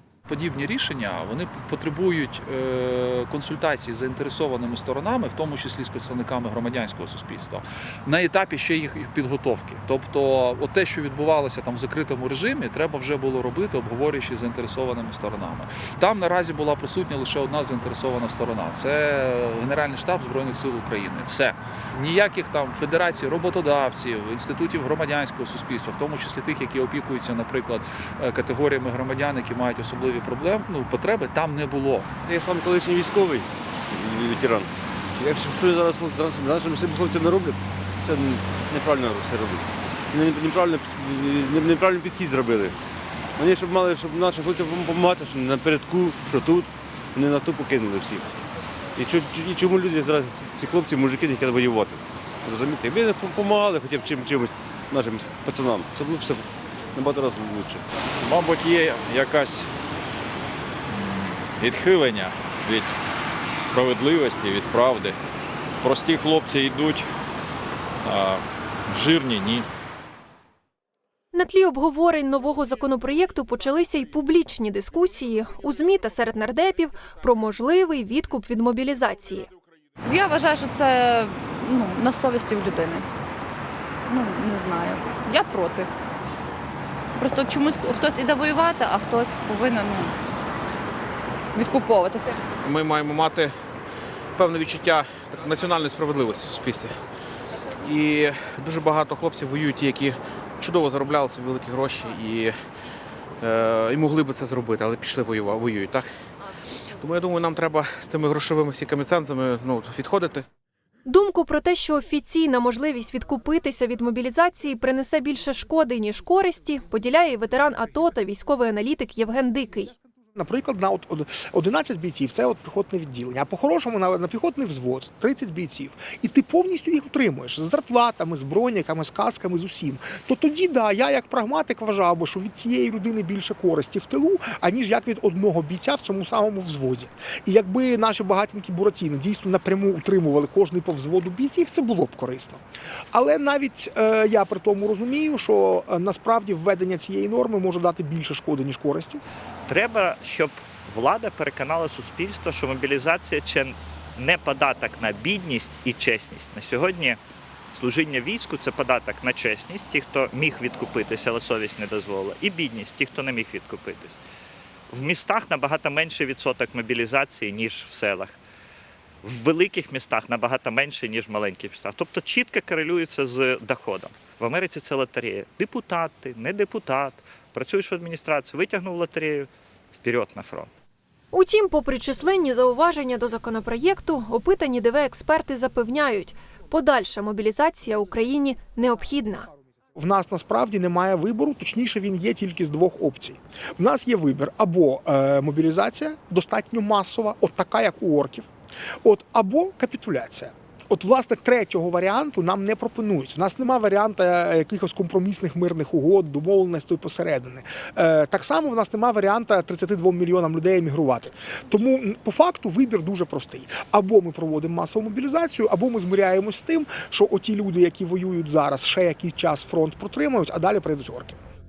Подібні рішення вони потребують е, консультацій з заінтересованими сторонами, в тому числі з представниками громадянського суспільства, на етапі ще їх підготовки. Тобто, от те, що відбувалося там в закритому режимі, треба вже було робити, обговорюючи з заінтересованими сторонами. Там наразі була присутня лише одна заінтересована сторона це Генеральний штаб Збройних сил України. Все ніяких там федерацій роботодавців, інститутів громадянського суспільства, в тому числі тих, які опікуються, наприклад, е, категоріями громадян, які мають особливі проблеми, ну потреби там не було. Я сам колишній військовий ветеран. Якщо що зараз нашим хлопцям не роблять, це неправильно все робить. Неправильно, неправильний підхід зробили. Вони щоб мали, щоб нашим хлопцям допомагати, що напередку, що тут, вони на то покинули всіх. І, і чому люди зараз, ці хлопці, мужики, не хочуть воювати? Розумієте? Якби не допомагали хоча б чим, чимось нашим пацанам, то було б все набагато разів краще. Мабуть, є якась відхилення від справедливості, від правди. прості хлопці йдуть, а жирні ні. На тлі обговорень нового законопроєкту почалися й публічні дискусії у ЗМІ та серед нардепів про можливий відкуп від мобілізації. Я вважаю, що це ну, на совісті у людини. Ну, не знаю. Я проти. Просто чомусь хтось іде воювати, а хтось повинен ну, відкуповуватися. Ми маємо мати певне відчуття національної справедливості в суспільстві. І дуже багато хлопців воюють, ті, які чудово заробляли собі великі гроші і, е, і могли би це зробити, але пішли воювати, воюють. Так? Тому я думаю, нам треба з цими грошовими всякими цензами ну, відходити. Думку про те, що офіційна можливість відкупитися від мобілізації принесе більше шкоди ніж користі, поділяє і ветеран АТО та військовий аналітик Євген Дикий. Наприклад, на от од- 11 бійців це от піхотне відділення, а по-хорошому на піхотний взвод 30 бійців. І ти повністю їх утримуєш з зарплатами, з броняками, з касками, з усім. То тоді, да, я як прагматик вважав би, що від цієї людини більше користі в тилу, аніж як від одного бійця в цьому самому взводі. І якби наші багатенькі буратіни дійсно напряму утримували кожний по взводу бійців, це було б корисно. Але навіть е, я при тому розумію, що е, насправді введення цієї норми може дати більше шкоди, ніж користі. Треба, щоб влада переконала суспільство, що мобілізація це не податок на бідність і чесність. На сьогодні служіння війську це податок на чесність, ті, хто міг відкупитися, але совість не дозволила, і бідність, ті, хто не міг відкупитись. В містах набагато менший відсоток мобілізації, ніж в селах. В великих містах набагато менше, ніж в маленьких містах. Тобто чітко корелюється з доходом. В Америці це лотерея. Депутати, не депутат, працюєш в адміністрації, витягнув лотерею, вперед на фронт. Утім, попри численні зауваження до законопроєкту, опитані ДВ експерти запевняють, подальша мобілізація Україні необхідна. В нас насправді немає вибору, точніше, він є тільки з двох опцій. В нас є вибір або е, мобілізація достатньо масова, от така, як у орків, от або капітуляція. От, власне, третього варіанту нам не пропонують. У нас немає варіанту е, якихось компромісних мирних угод, домовленостей посередини. Е, так само в нас немає варіанту 32 мільйонам людей емігрувати. Тому по факту вибір дуже простий: або ми проводимо масову мобілізацію, або ми змиряємось з тим, що оті люди, які воюють зараз, ще якийсь час фронт протримають, а далі прийдуть орки.